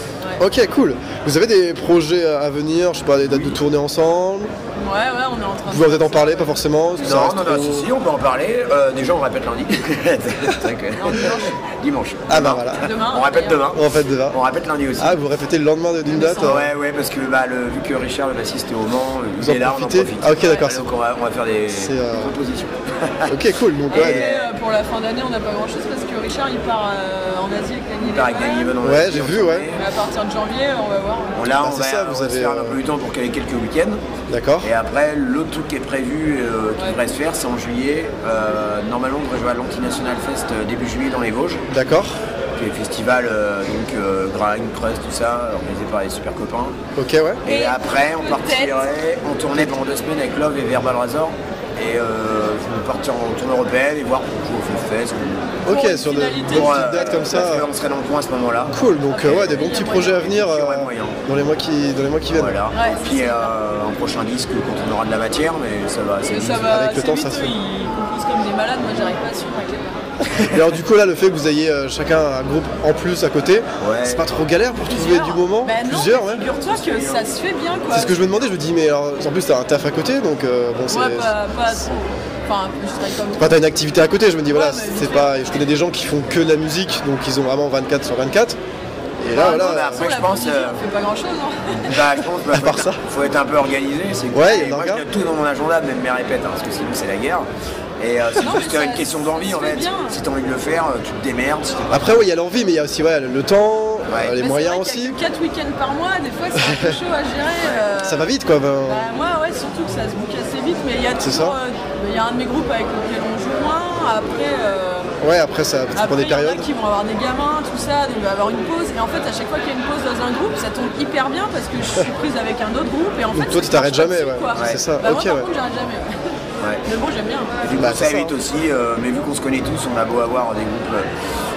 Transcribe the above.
Ok, cool. Vous avez des projets à venir, je sais pas, des dates de tournée ensemble? Ouais, ouais, on est en train Vous pouvez peut-être en parler, pas forcément ça Non, reste non, non, trop- si, si, on peut en parler. Euh, déjà, on répète lundi. Non, dimanche. Dimanche. Ah bah Demain. voilà. Demain. On répète demain. En fait, déjà. On répète lundi aussi. Ah, vous répétez le lendemain de- d'une date Ouais, ouais, parce que bah, le, vu que Richard, le bassiste, est au Mans, euh, Vous il en est là, on en profitez profite. Ah, ok, d'accord. Donc on va, on va faire des, euh, des propositions. Ok, cool. Donc, Et- ouais, euh, pour la fin d'année, on n'a pas grand chose parce que Richard il part euh, en Asie avec Danny Il part avec en Ouais, j'ai en vu, ouais. Mais à partir de janvier, on va voir. Bon, là, Bah, on va, ça, on vous va se avez, faire un peu du temps pour caler quelques week-ends. d'accord. Et après, l'autre truc qui est prévu, euh, qui Ouais. devrait se faire, c'est en juillet. Euh, normalement, on devrait jouer à l'Anti-National Fest euh, début juillet dans les Vosges. D'accord. qui est le festival, euh, donc euh, Grind, Crust, tout ça, organisé par les super copains. Ok, ouais. Et, Et après, on partirait en tournée pendant deux semaines avec Love et Verbal Razor. Et euh, on partir en tournée européenne et voir pour jouer au Fest. ou- Ok, Pour sur de, des petites pour, euh, dates comme ça. On serait dans le coin à ce moment-là. Cool, donc euh, ouais, des bons petits projets à venir euh, dans, les mois qui, dans les mois qui viennent. Voilà. Ouais, et puis euh, un prochain disque quand on aura de la matière, mais ça va ça va Avec le temps, vite, ça se fait. ils composent comme des malades, moi j'arrive pas à suivre avec les malades. Et alors du coup là, le fait que vous ayez euh, chacun un groupe en plus à côté, Ouais. c'est pas trop galère pour trouver du moment Bah non, Plusieurs, ouais. Figure-toi que ça se fait bien quoi. C'est ce que je me demandais, je me dis mais alors, en plus t'as un taf à côté donc euh, bon c'est... Ouais, pas. Enfin, comme Enfin, t'as une activité à côté, je me dis voilà, Ouais, c'est pas. Je connais des gens qui font que de la musique, donc ils ont vraiment 24 sur 24. Et là, Ah, voilà. euh, après, je pense, euh, on fait pas grand chose. Hein. Bah, je pense qu'il part faut, ça. être- faut être un peu organisé. C'est que- Ouais, moi, je tout dans mon agenda, même mes répètes, hein, parce que sinon c'est la guerre. Et euh, c'est juste une question d'envie en fait bien. Si t'as envie de le faire, euh, tu te démerdes. Si Après, oui, il y a l'envie, mais il y a aussi ouais, le temps, Ouais. euh, les Mais moyens vrai aussi. a que 4 week-ends par mois, des fois c'est un peu chaud à gérer. euh, Ça va vite quoi. ben. Bah, moi, ouais, surtout que ça se boucle assez vite, mais il y a toujours. ça. euh, Il y a un de mes groupes avec lequel on joue moins. Après, euh, Ouais, après ça, ça prend après des il y en a périodes. qui vont avoir des gamins, tout ça, donc il va y avoir une pause. Et en fait, à chaque fois qu'il y a une pause dans un groupe, ça tombe hyper bien parce que je suis prise avec un autre groupe. Et en Donc fait, toi, ça tu t'arrêtes jamais, dessus, ouais. quoi. C'est ça, Bah, ok, moi, par ouais. contre, j'arrête jamais. ouais. Mais bon, j'aime bien. Et coup, Bah, ça évite aussi, euh, mais vu qu'on se connaît tous, on a beau avoir des groupes, euh,